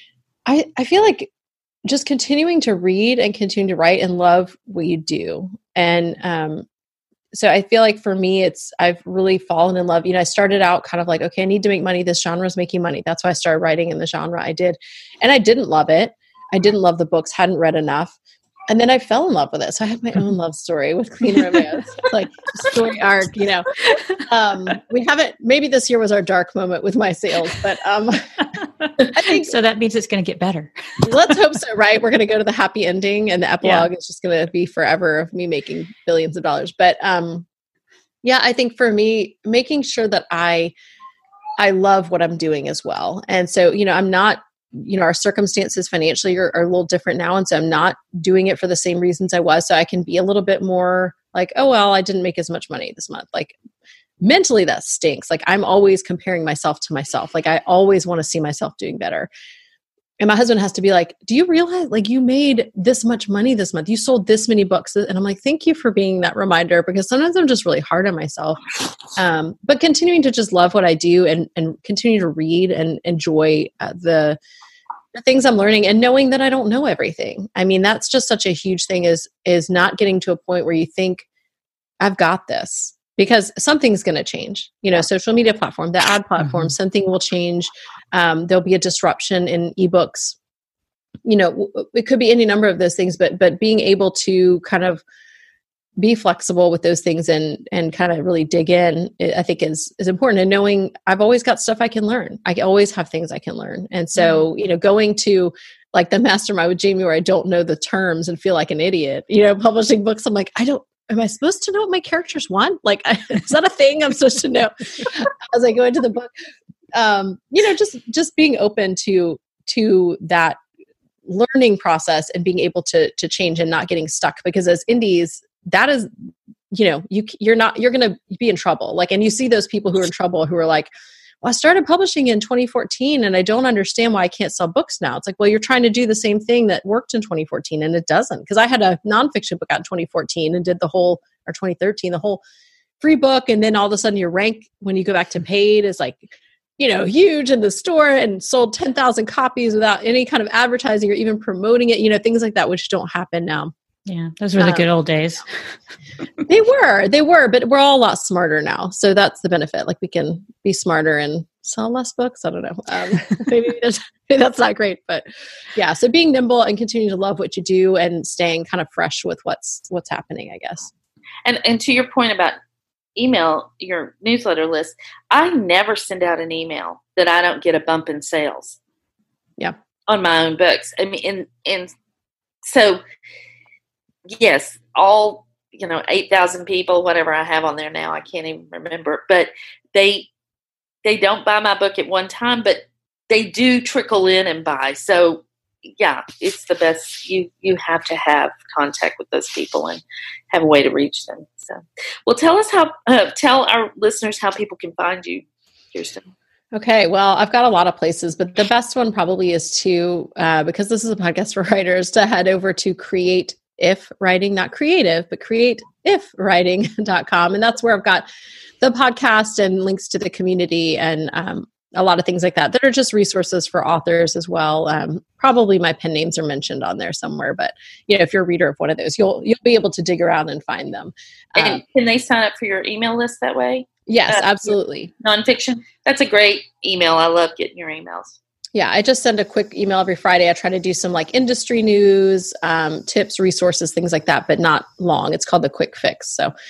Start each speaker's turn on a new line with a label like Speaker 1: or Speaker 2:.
Speaker 1: I, I feel like just continuing to read and continue to write and love what you do. And um, so I feel like for me, it's I've really fallen in love. You know, I started out kind of like, okay, I need to make money. This genre is making money. That's why I started writing in the genre I did. And I didn't love it. I didn't love the books, hadn't read enough and then I fell in love with it. So I had my own love story with Clean Romance, like story arc. You know, um, we haven't. Maybe this year was our dark moment with my sales, but um,
Speaker 2: I think so. That means it's going to get better.
Speaker 1: let's hope so. Right? We're going to go to the happy ending, and the epilogue yeah. is just going to be forever of me making billions of dollars. But um, yeah, I think for me, making sure that I I love what I'm doing as well, and so you know, I'm not you know our circumstances financially are, are, a little different now. And so i'm not doing it for the same reasons i was. So i can be a little bit more like oh well i didn't make as much money this month. Like mentally that stinks. Like i'm always comparing myself to myself. Like i always want to see myself doing better. And my husband has to be like do you realize like you made this much money this month? You sold this many books. And i'm like thank you for being that reminder because sometimes i'm just really hard on myself. Um, but continuing to just love what i do and and continue to read and enjoy uh, the the things i'm learning and knowing that i don't know everything. I mean that's just such a huge thing is is not getting to a point where you think i've got this because something's going to change. You know social media platform the ad platform mm-hmm. something will change. Um, there'll be a disruption in ebooks. You know it could be any number of those things but but being able to kind of be flexible with those things and and kind of really dig in i think is is important. And knowing i've always got stuff i can learn. I always have things i can learn. And so mm-hmm. you know going to like the mastermind with jamie where i don't know the terms and feel like an idiot you know publishing books i'm like i don't am i supposed to know what my characters want? Like is that a thing i'm supposed to know? As i go into the book um you know just just being open to to that learning process and being able to to change and not getting stuck. Because as indies that is you know you you're not you're going to be in trouble. Like and you see those people who are in trouble who are like well i started publishing in 2014 and i don't understand why i can't sell books now. It's like well you're trying to do the same thing that worked in 2014 and it doesn't. Because i had a nonfiction book out in 2014 and did the whole or 2013 the whole free book and then all of a sudden your rank when you go back to paid is like you know huge in the store and sold 10,000 copies without any kind of advertising or even promoting it you know things like that which don't happen now
Speaker 2: Yeah, those were the
Speaker 1: Um,
Speaker 2: good old days.
Speaker 1: They were, they were, but we're all a lot smarter now. So that's the benefit. Like we can be smarter and sell less books. I don't know. Um, maybe, that's, maybe that's not great, but yeah. So being nimble and continuing to love what you do and staying kind of fresh with what's what's happening. I guess.
Speaker 3: And and to your point about email, your newsletter list, I never send out an email that I don't get a bump in sales.
Speaker 1: Yeah.
Speaker 3: On my own books. I mean and and so yes, all you know, eight thousand people, whatever I have on there now, I can't even remember. But they they don't buy my book at one time, but they do trickle in and buy. So yeah, it's the best. You you have to have contact with those people and have a way to reach them. So, well, tell us how. Uh, tell our listeners how people can find you, Kirsten.
Speaker 1: Okay, well, I've got a lot of places, but the best one probably is to, uh, because this is a podcast for writers, to head over to create if writing, not creative, but create if writing.com. And that's where I've got the podcast and links to the community and um, a lot of things like that that are just resources for authors as well. Um, probably my pen names are mentioned on there somewhere, but you know, if you're a reader of one of those, you'll you'll be able to dig around and find them.
Speaker 3: And
Speaker 1: Um,
Speaker 3: can they sign up for your email list that way?
Speaker 1: yes,
Speaker 3: uh,
Speaker 1: absolutely.
Speaker 3: Nonfiction. That's a great email. I love getting your emails.
Speaker 1: Yeah, I just send a quick email every Friday. I try to do some like industry news, um, tips, resources, things like that, but not long. It's called the quick fix. So